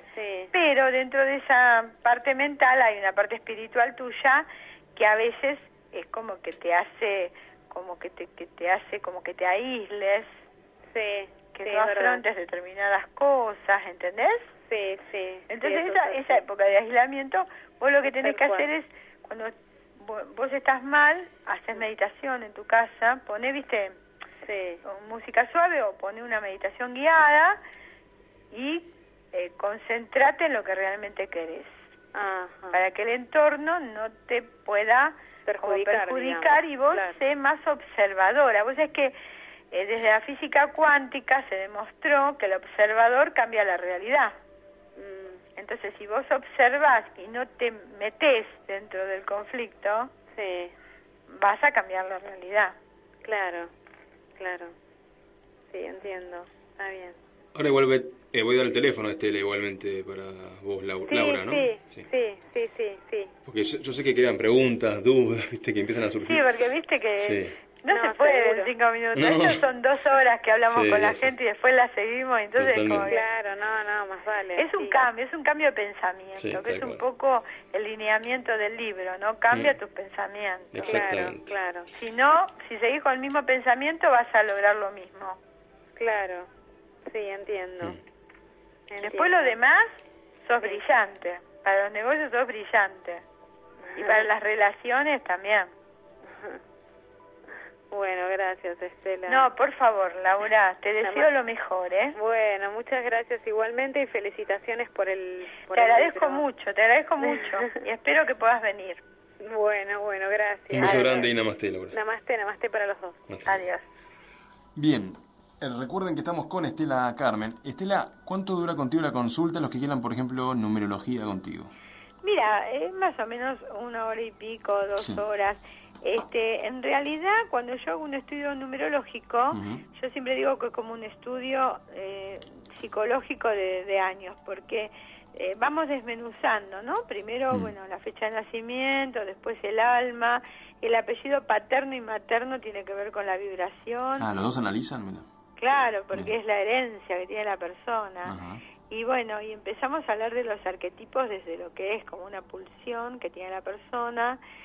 Sí. Pero dentro de esa parte mental hay una parte espiritual tuya que a veces es como que te hace como que te, que te hace como que te aísles, sí, que no afrontes determinadas cosas, ¿entendés? Sí, sí. Entonces esa, esa época de aislamiento, vos lo que tenés que hacer es, cuando vos estás mal, haces meditación en tu casa, poné, viste, sí. música suave o poné una meditación guiada y eh, concentrate en lo que realmente querés. Para que el entorno no te pueda perjudicar, perjudicar y vos sé más observadora. Vos es que eh, desde la física cuántica se demostró que el observador cambia la realidad. Mm. Entonces, si vos observas y no te metes dentro del conflicto, sí. vas a cambiar la realidad. Claro, claro. Sí, entiendo. Está bien. Ahora igual eh, voy a dar el teléfono a Estela igualmente para vos, Laura, ¿no? Sí, sí, sí, sí, sí. Porque yo, sé que quedan preguntas, dudas, viste, que empiezan a surgir. Sí, porque viste que no, se puede en cinco minutos. son dos horas que hablamos con la gente y después la seguimos. Entonces, como claro, no, no, más vale. Es un cambio, es un cambio de pensamiento, que es un poco el lineamiento del libro, ¿no? Cambia mm. tus pensamientos. Exactamente. Claro, claro. Si no, si seguís con el mismo pensamiento, vas a lograr lo mismo. Claro. Sí, entiendo. Después lo demás, sos brillante. Para los negocios sos brillante. Y para las relaciones también. Bueno, gracias Estela. No, por favor, Laura, te deseo lo mejor, ¿eh? Bueno, muchas gracias igualmente y felicitaciones por el... te agradezco mucho, te agradezco mucho y espero que puedas venir. Bueno, bueno, gracias. Un beso grande y namaste, Laura. Namaste, namaste para los dos. Adiós. Bien, recuerden que estamos con Estela Carmen. Estela, ¿cuánto dura contigo la consulta los que quieran, por ejemplo, numerología contigo? Mira, es más o menos una hora y pico, dos horas. Este, en realidad, cuando yo hago un estudio numerológico, yo siempre digo que es como un estudio eh, psicológico de, años, porque eh, vamos desmenuzando, ¿no? Primero, mm. bueno, la fecha de nacimiento, después el alma, el apellido paterno y materno tiene que ver con la vibración. Ah, los dos analizan, mira. Claro, porque es la herencia que tiene la persona. Y bueno, y empezamos a hablar de los arquetipos desde lo que es como una pulsión que tiene la persona.